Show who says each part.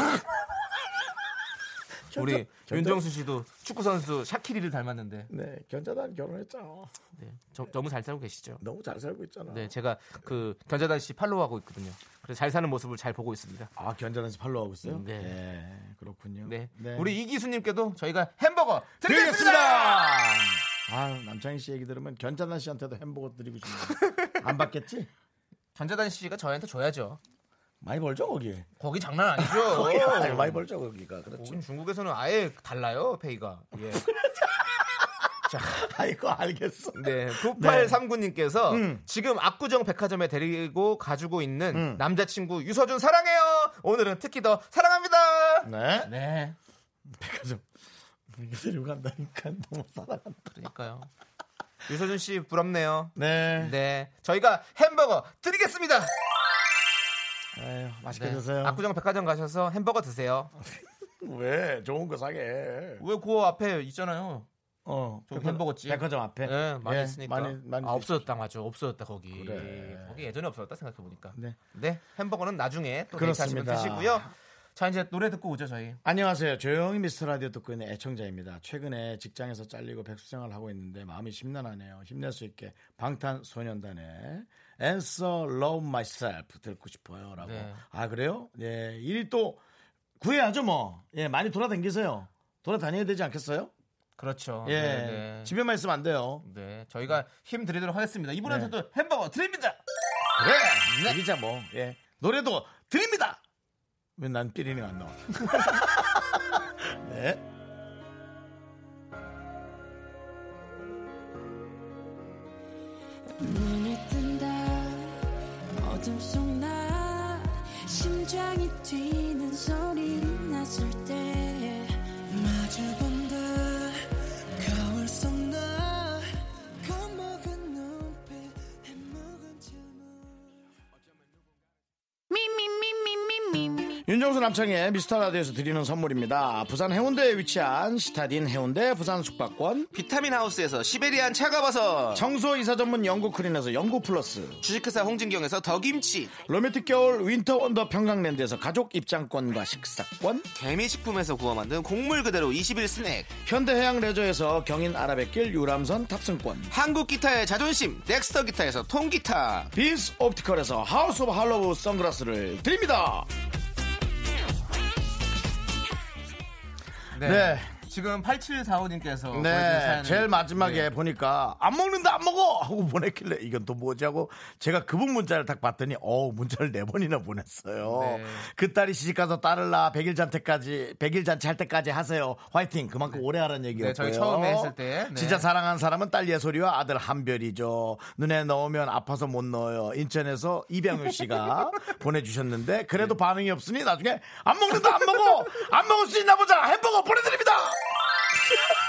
Speaker 1: 우리
Speaker 2: 견자-
Speaker 1: 윤정수 씨도 축구 선수 샤키리를 닮았는데
Speaker 2: 네, 견자단 결혼했잖아.
Speaker 1: 네, 저- 너무 잘 살고 계시죠?
Speaker 2: 너무 잘 살고 있잖아.
Speaker 1: 네, 제가 그 견자단 씨 팔로우하고 있거든요. 그래서 잘 사는 모습을 잘 보고 있습니다.
Speaker 2: 아, 견자단 씨 팔로우하고 있어요?
Speaker 1: 네.
Speaker 2: 네, 그렇군요.
Speaker 1: 네,
Speaker 2: 네.
Speaker 1: 우리 이기수님께도 저희가 햄버거 드리겠습니다.
Speaker 2: 드리겠습니다. 아, 남창희 씨 얘기 들으면 견자단 씨한테도 햄버거 드리고 싶네요. 안 받겠지?
Speaker 1: 견자단 씨가 저희한테 줘야죠.
Speaker 2: 많이 벌죠 거기에.
Speaker 1: 거기 장난 아니죠.
Speaker 2: 아, 많이 벌죠 거기가 그렇죠.
Speaker 1: 거긴 중국에서는 아예 달라요 페이가. 예.
Speaker 2: 아이고 알겠어.
Speaker 1: 네, 음. 9839님께서 지금 압구정 백화점에 데리고 가지고 있는 남자친구 유서준 사랑해요. 오늘은 특히 더 사랑합니다.
Speaker 2: 네.
Speaker 1: 네,
Speaker 2: 백화점. 이거 데리고 간다니까 너무 사랑한다.
Speaker 1: 그러니까요. 유서준 씨 부럽네요.
Speaker 2: 네.
Speaker 1: 네, 저희가 햄버거 드리겠습니다.
Speaker 2: 아유, 맛있게
Speaker 1: 네,
Speaker 2: 드세요.
Speaker 1: 압구정 백화점 가셔서 햄버거 드세요.
Speaker 2: 왜 좋은 거 사게?
Speaker 1: 왜 그 앞에 있잖아요.
Speaker 2: 어,
Speaker 1: 저기 햄버거집.
Speaker 2: 백화점 앞에.
Speaker 1: 예, 많이
Speaker 2: 예,
Speaker 1: 했으니까.
Speaker 2: 많이 많이.
Speaker 1: 아, 없어졌다 맞아. 없어졌다 거기.
Speaker 2: 그래.
Speaker 1: 거기 예전에 없어졌다 생각해 보니까.
Speaker 2: 네.
Speaker 1: 네. 햄버거는 나중에 또
Speaker 2: 그렇습니다.
Speaker 1: 데이트하시면 드시고요. 자, 이제 노래 듣고 오죠, 저희.
Speaker 2: 안녕하세요. 조용히 미스터 라디오 듣고 있는 애청자입니다. 최근에 직장에서 잘리고 백수 생활을 하고 있는데 마음이 심란하네요. 힘낼 수 있게 방탄소년단의 Answer Love Myself 듣고 싶어요라고.
Speaker 1: 네.
Speaker 2: 아 그래요? 예, 일이 또 구해야죠 뭐. 예, 많이 돌아다니세요. 돌아다녀야 되지 않겠어요?
Speaker 1: 그렇죠.
Speaker 2: 예,
Speaker 1: 네, 네.
Speaker 2: 집에만 있으면 안 돼요.
Speaker 1: 네, 저희가 힘 드리도록 하겠습니다. 이분한테도
Speaker 2: 네.
Speaker 1: 햄버거 드립니다.
Speaker 2: 그래, 드리자 뭐. 예, 노래도 드립니다. 왜 난 삐리는 안 나와? 네.
Speaker 3: 눈이 뜬다 어둠 속 나 심장이 뛰는 소리가 났을 때 마주 본다 거울 속 나 겁먹은 눈빛 해먹은 침묵
Speaker 2: 윤정수 남창의 미스터 라디오에서 드리는 선물입니다. 부산 해운대에 위치한 시타딘 해운대 부산 숙박권,
Speaker 1: 비타민 하우스에서 시베리안 차가버섯
Speaker 2: 청소 이사 전문 영국 크린에서 영국 플러스,
Speaker 1: 주식회사 홍진경에서 더김치
Speaker 2: 로맨틱 겨울 윈터 원더 평강랜드에서 가족 입장권과 식사권,
Speaker 1: 개미식품에서 구워 만든 곡물 그대로 21 스낵
Speaker 2: 현대해양 레저에서 경인 아라뱃길 유람선 탑승권,
Speaker 1: 한국 기타의 자존심 넥스터 기타에서 통기타
Speaker 2: 비스 옵티컬에서 하우스 오브 할로우 선글라스를 드립니다. 네.
Speaker 1: 지금 8745님께서
Speaker 2: 네, 제일 마지막에 보니까 안 먹는다 안 먹어 하고 보냈길래 이건 또 뭐지 하고 제가 그분 문자를 딱 봤더니 어 문자를 네 번이나 보냈어요.
Speaker 1: 네.
Speaker 2: 그 딸이 시집 가서 딸을 낳아 백일 잔태까지 백일 잔치 할 때까지 하세요. 화이팅. 그만큼 오래 하라는 얘기였고요.
Speaker 1: 네, 저희 처음에 했을 때, 네.
Speaker 2: 진짜 사랑한 사람은 딸 예솔이와 아들 한별이죠. 눈에 넣으면 아파서 못 넣어요. 인천에서 이병윤 씨가 보내주셨는데
Speaker 1: 네.
Speaker 2: 그래도 반응이 없으니 나중에 안 먹는다 안 먹어 안 먹을 수 있나 보자 햄버거 보내드립니다.